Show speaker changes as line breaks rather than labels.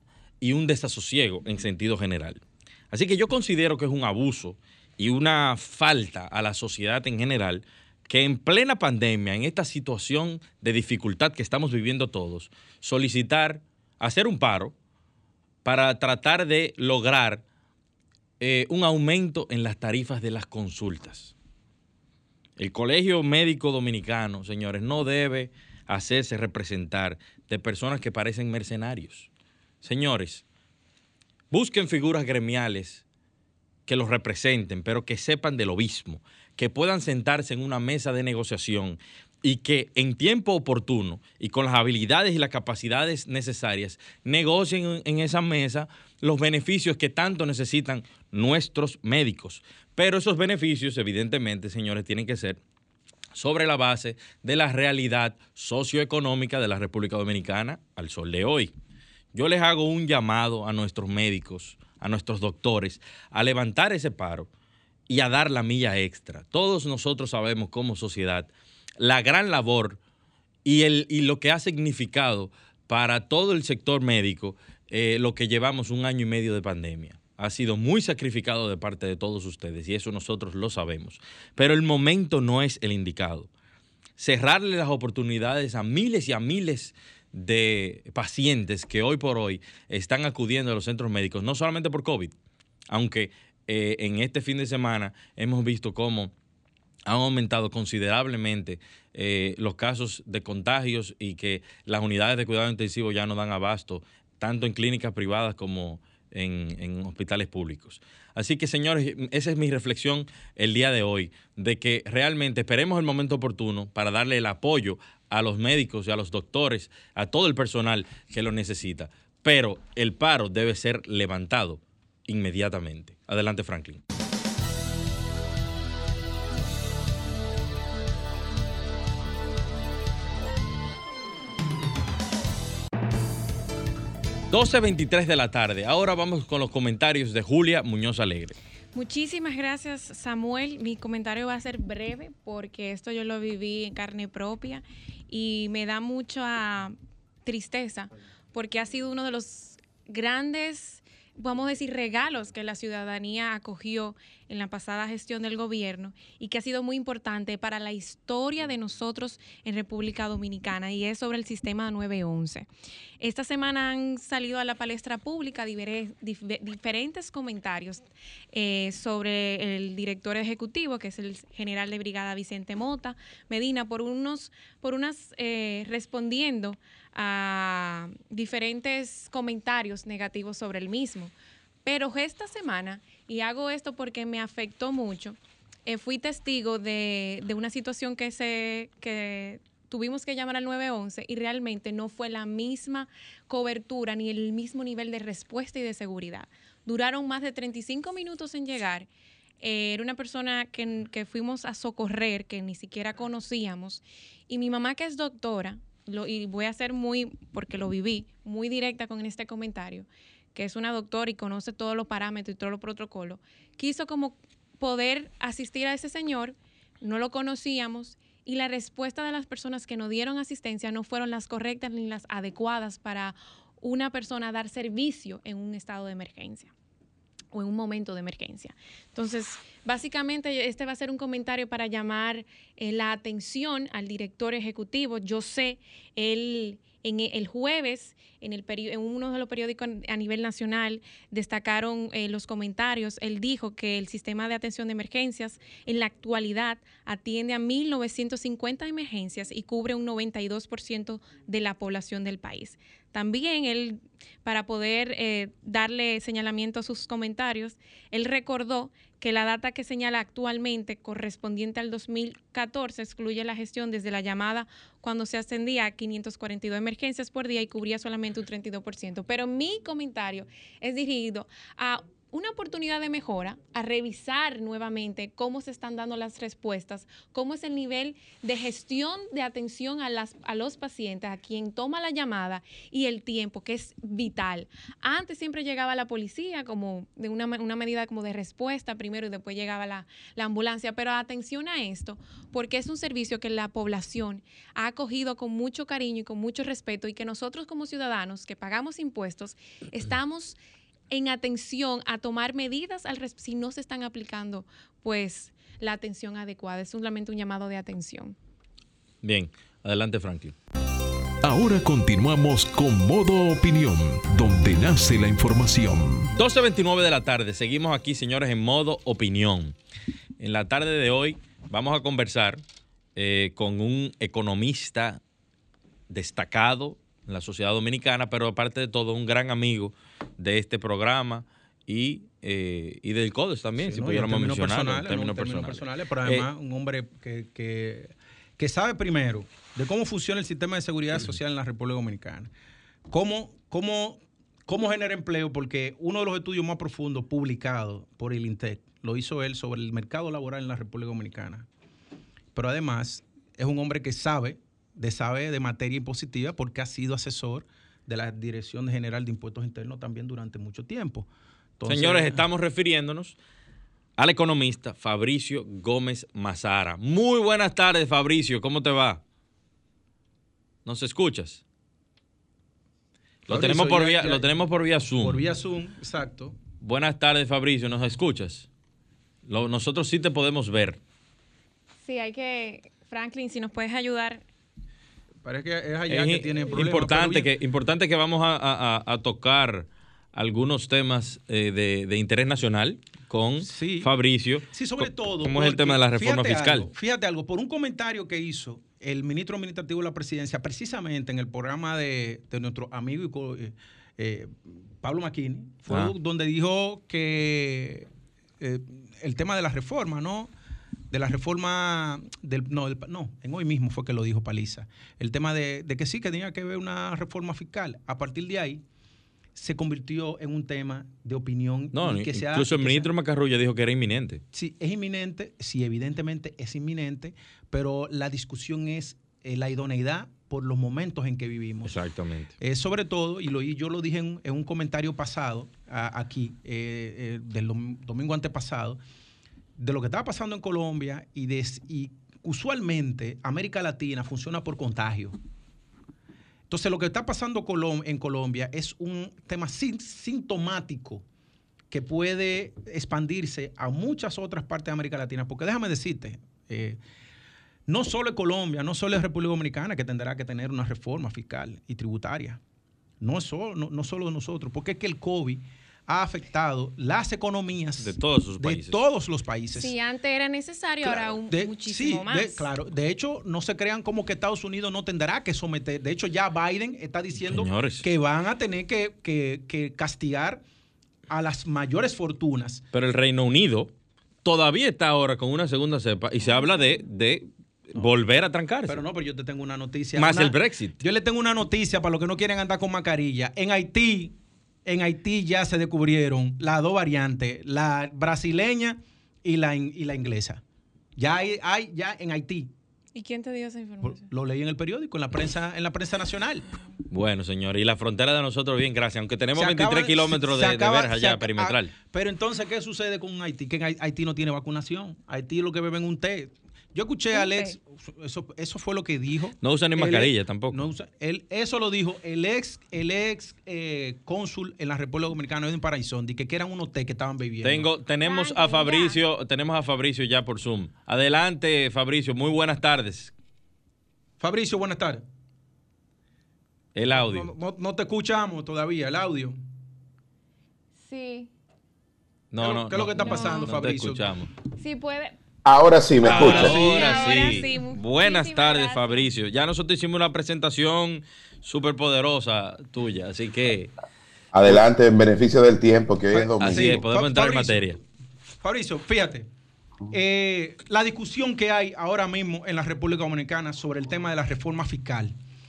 y un desasosiego en sentido general. Así que yo considero que es un abuso y una falta a la sociedad en general que en plena pandemia, en esta situación de dificultad que estamos viviendo todos, solicitar, hacer un paro para tratar de lograr eh, un aumento en las tarifas de las consultas. El Colegio Médico Dominicano, señores, no debe hacerse representar de personas que parecen mercenarios. Señores, busquen figuras gremiales que los representen, pero que sepan del obismo, que puedan sentarse en una mesa de negociación y que en tiempo oportuno y con las habilidades y las capacidades necesarias negocien en esa mesa los beneficios que tanto necesitan nuestros médicos. Pero esos beneficios, evidentemente, señores, tienen que ser sobre la base de la realidad socioeconómica de la República Dominicana al sol de hoy. Yo les hago un llamado a nuestros médicos, a nuestros doctores, a levantar ese paro y a dar la milla extra. Todos nosotros sabemos como sociedad la gran labor y, el, y lo que ha significado para todo el sector médico eh, lo que llevamos un año y medio de pandemia. Ha sido muy sacrificado de parte de todos ustedes y eso nosotros lo sabemos. Pero el momento no es el indicado. Cerrarle las oportunidades a miles y a miles de pacientes que hoy por hoy están acudiendo a los centros médicos, no solamente por COVID, aunque eh, en este fin de semana hemos visto cómo han aumentado considerablemente eh, los casos de contagios y que las unidades de cuidado intensivo ya no dan abasto, tanto en clínicas privadas como en, en, hospitales públicos. Así que, señores, esa es mi reflexión el día de hoy, de que realmente esperemos el momento oportuno para darle el apoyo a los médicos y a los doctores, a todo el personal que lo necesita. Pero el paro debe ser levantado inmediatamente. Adelante, Franklin. 12.23 de la tarde. Ahora vamos con los comentarios de Julia Muñoz Alegre.
Muchísimas gracias, Samuel. Mi comentario va a ser breve porque esto yo lo viví en carne propia y me da mucha tristeza porque ha sido uno de los grandes vamos a decir, regalos que la ciudadanía acogió en la pasada gestión del gobierno y que ha sido muy importante para la historia de nosotros en República Dominicana y es sobre el sistema 911. Esta semana han salido a la palestra pública diferentes comentarios eh, sobre el director ejecutivo, que es el general de brigada Vicente Mota Medina, por unos, por unas eh, respondiendo a diferentes comentarios negativos sobre el mismo. Pero esta semana, y hago esto porque me afectó mucho, eh, fui testigo de, de, una situación que, se, que tuvimos que llamar al 911 y realmente no fue la misma cobertura ni el mismo nivel de respuesta y de seguridad. Duraron más de 35 minutos en llegar. Eh, era una persona que, que fuimos a socorrer, que ni siquiera conocíamos. Y mi mamá, que es doctora, y voy a ser muy, porque lo viví, muy directa con este comentario, que es una doctora y conoce todos los parámetros y todos los protocolos, quiso como poder asistir a ese señor, no lo conocíamos y la respuesta de las personas que nos dieron asistencia no fueron las correctas ni las adecuadas para una persona dar servicio en un estado de emergencia o en un momento de emergencia. Entonces, básicamente este va a ser un comentario para llamar eh, la atención al director ejecutivo. Yo sé, él en el jueves, en, el en uno de los periódicos a nivel nacional, destacaron eh, los comentarios. Él dijo que el sistema de atención de emergencias en la actualidad atiende a 1.950 emergencias y cubre un 92% de la población del país. También él, para poder eh, darle señalamiento a sus comentarios, él recordó que la data que señala actualmente correspondiente al 2014 excluye la gestión desde la llamada cuando se ascendía a 542 emergencias por día y cubría solamente un 32%. Pero mi comentario es dirigido a una oportunidad de mejora, a revisar nuevamente cómo se están dando las respuestas, cómo es el nivel de gestión de atención a, las, a los pacientes, a quien toma la llamada y el tiempo, que es vital. Antes siempre llegaba la policía como de una, una medida como de respuesta primero y después llegaba la, la ambulancia, pero atención a esto, porque es un servicio que la población ha acogido con mucho cariño y con mucho respeto y que nosotros como ciudadanos que pagamos impuestos estamos en atención a tomar medidas al si no se están aplicando, pues la atención adecuada. Es solamente un llamado de atención.
Bien, adelante Franklin.
Ahora continuamos con Modo Opinión, donde nace la información.
12.29 de la tarde, seguimos aquí señores en Modo Opinión. En la tarde de hoy vamos a conversar eh, con un economista destacado en la sociedad dominicana, pero aparte de todo, un gran amigo de este programa y, eh, y del CODES también, si pudiéramos mencionar.
En términos personales. Pero además, eh, un hombre que, que, que, sabe primero de cómo funciona el sistema de seguridad social en la República Dominicana. Cómo, cómo, cómo genera empleo, porque uno de los estudios más profundos publicados por el INTEC lo hizo él sobre el mercado laboral en la República Dominicana pero además es un hombre que sabe de, sabe de materia impositiva porque ha sido asesor de la Dirección General de Impuestos Internos también durante mucho tiempo.
Señores, estamos refiriéndonos al economista Fabricio Gómez Mazara. Muy buenas tardes, Fabricio, ¿cómo te va? ¿Nos escuchas? Lo tenemos, por vía, lo tenemos por vía Zoom.
Por vía Zoom, exacto.
Buenas tardes, Fabricio, ¿nos escuchas? nosotros sí te podemos ver.
Sí, hay que, Franklin, si nos puedes ayudar.
Parece que es allá que tiene
problemas. Importante que, importante que vamos a, tocar algunos temas eh, de, interés nacional con Fabricio.
Sí, sobre todo.
Como es el tema de la reforma fiscal.
fíjate algo, por un comentario que hizo el ministro administrativo de la presidencia, precisamente en el programa de, nuestro amigo y, eh, eh, Pablo Maquini, fue ah. donde dijo que el tema de la reforma, ¿no? De la reforma del no, no, en hoy mismo fue que lo dijo Paliza. El tema de, que sí, que tenía que haber una reforma fiscal. A partir de ahí se convirtió en un tema de opinión.
No, que incluso el ministro Macarrulla dijo que era inminente.
Sí, es inminente, sí, evidentemente es inminente, pero la discusión es eh, la idoneidad por los momentos en que vivimos.
Exactamente.
Eh, sobre todo, y lo, yo lo dije en, un comentario pasado aquí, eh, del domingo antepasado, de lo que estaba pasando en Colombia y, y usualmente América Latina funciona por contagio. Entonces, lo que está pasando en Colombia es un tema sintomático que puede expandirse a muchas otras partes de América Latina. Porque déjame decirte, no solo Colombia, no solo es República Dominicana que tendrá que tener una reforma fiscal y tributaria. No, es solo, no, solo nosotros, porque es que el COVID ha afectado las economías
de todos, los países.
De todos los países.
Sí, antes era necesario, ahora un, muchísimo más.
De, claro, de hecho, no se crean como que Estados Unidos no tendrá que someter. De hecho, ya Biden está diciendo que van a tener que, que castigar a las mayores fortunas.
Pero el Reino Unido todavía está ahora con una segunda cepa y se habla de, de volver a trancarse.
Pero no, pero yo te tengo una noticia.
Más el Brexit.
Yo le tengo una noticia para los que no quieren andar con mascarilla. En Haití, en Haití ya se descubrieron las dos variantes, la brasileña y la, y la inglesa. Ya hay, hay ya en Haití.
¿Y quién te dio esa información?
Lo leí en el periódico, en la prensa, en la prensa nacional.
Bueno, señor, y la frontera de nosotros bien, gracias. Aunque tenemos 23 kilómetros de, verja ya perimetral.
pero entonces, ¿qué sucede con Haití? Que Haití no tiene vacunación. Haití lo que beben un té. Yo escuché a Alex, eso, eso fue lo que dijo.
No usa ni mascarilla tampoco.
No usa, él, eso lo dijo el ex, el ex eh, cónsul en la República Dominicana, en Paraíso, de que, eran unos té que estaban bebiendo.
Tengo, tenemos a Fabricio, tenemos a Fabricio ya por Zoom. Adelante, Fabricio, muy buenas tardes.
Fabricio, buenas tardes.
El audio.
No, te escuchamos todavía, el audio.
Sí.
No, no.
¿Qué es lo que está pasando, Fabricio?
Te escuchamos.
Sí, puede.
Ahora sí, me escuchas.
Ahora, sí. Buenas tardes, Fabricio. Ya nosotros hicimos una presentación súper poderosa tuya, así que...
Adelante, en beneficio del tiempo, que hoy es domingo.
Así es, podemos entrar en materia.
Fabricio, fíjate, eh, la discusión que hay ahora mismo en la República Dominicana sobre el tema de la reforma fiscal.